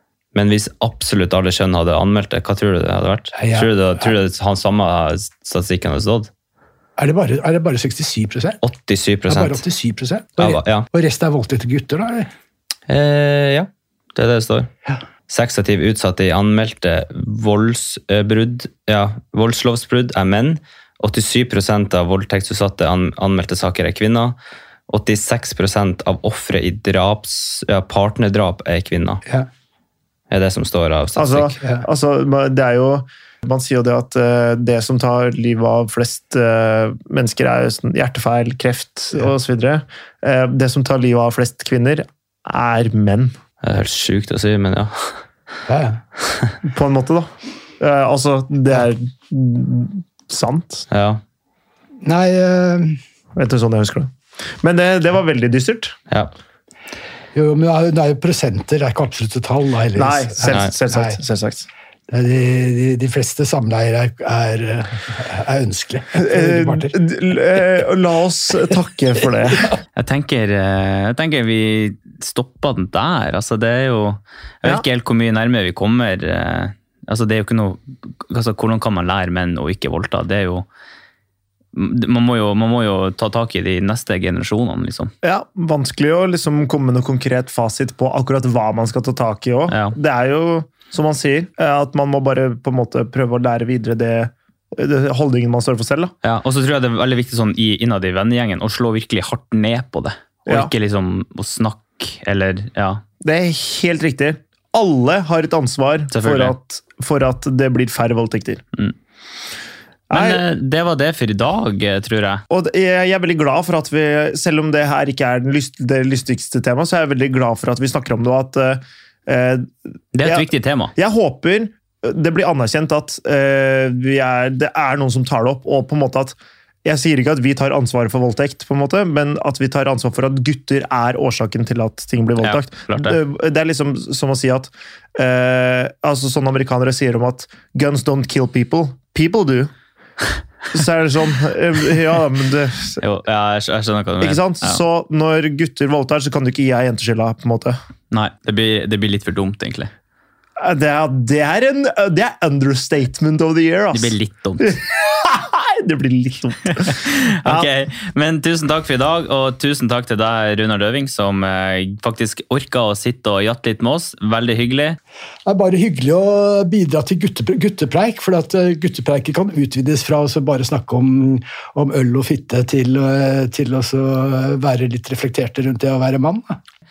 Men hvis absolutt alle kjønn hadde anmeldt det, hva tror du det hadde vært? Nei, jeg- Tror du, det- tror du det han samme statistikken hadde stått? Er, det bare, er det bare 67 Det er 87 bare 87 Ja, Og, da- ja. og resten er voldtekte gutter, da? eller? Eh, ja, det er det det står. Ja. Sexativ utsatte i anmeldte voldsbrudd, ja, voldslovsbrudd er menn. 87 av voldtektsutsatte an anmeldte saker er kvinner. 86 av ofre i draps, ja, partnerdrap er kvinner. Ja. er det som står av Altså, statistikk. Ja. altså, det er jo Man sier jo det at eh, det som tar livet av flest eh, mennesker, er jo sånn hjertefeil, kreft osv. Uh, det som tar livet av flest kvinner, er menn, det er helt sjukt å si, men ja. Ja, ja. på en måte, da. Eh, altså, det er mm, sant. ja. Nei eh, Vet du, sånn jeg husker det. Men det, det var veldig dystert. ja. Jo, men det er jo- det er jo prosenter, det er ikke absolutte tall. da, heldigvis. Nei, Nei. selv- Nei. selvsagt. selvsagt. Det er De, de, de fleste samleier er, er, er ønskelige. Eh, for begge parter. d- eh, La oss takke for det. Jeg tenker, eh, jeg tenker vi stopper den der. Altså, det er jo Jeg vet Ja. ikke helt hvor mye nærmere vi kommer. eh, Altså, det er jo ikke noe altså, Hvordan kan man lære menn å ikke voldta? Det er jo man må, jo, man må jo ta tak i de neste generasjonene, liksom. Ja, Vanskelig å liksom komme med noe konkret fasit på akkurat hva man skal ta tak i òg. Ja. Det er jo, som han sier, eh, at man må bare på en måte prøve å lære videre det, det holdningen man står for selv. da. Ja, og så tror jeg det er veldig viktig sånn, i- innad i vennegjengen å slå virkelig hardt ned på det. Og Ja. ikke liksom å snakke eller Ja. Det er helt riktig. Alle har et ansvar for Selvfølgelig. at, for at det blir færre voldtekter. Mm. Nei, Men eh, det var det for i dag, eh, tror jeg. og jeg jeg er veldig glad for at vi, selv om det her ikke er den lyst, det lystigste temaet, så er jeg veldig glad for at vi snakker om det, og at eh, Det er et Ja. viktig tema. Jeg håper det blir anerkjent at eh, vi er, det er noen som tar det opp, og på en måte at jeg sier ikke at vi tar ansvaret for voldtekt, på en måte, men at vi tar ansvar for at gutter er årsaken til at ting blir Ja, voldtakt. klart det. det. det er liksom som å si at eh, altså Sånn amerikanere sier om at 'guns don't kill people'. People do. Så er det sånn eh, Ja, men det Jo, ja, jeg skj- jeg skjønner hva du mener. Ikke sant? Ja. Så når gutter voldtar, så kan du ikke gi ei jente skylda, på en måte. Nei, det blir, det blir litt for dumt, egentlig. Det er, det er en det er understatement of the year, ass. Det blir litt dumt. Nei, det blir litt dumt. Ok, Men tusen takk for i dag, og tusen takk til deg, Runar Døving, som eh, faktisk orka å sitte og jatte litt med oss. Veldig hyggelig. Det er bare hyggelig å bidra til gutte, guttepreik, for at eh, guttepreiket kan utvides fra å så bare snakke om, om øl og fitte til, eh, til å så være litt reflekterte rundt det å være mann. da.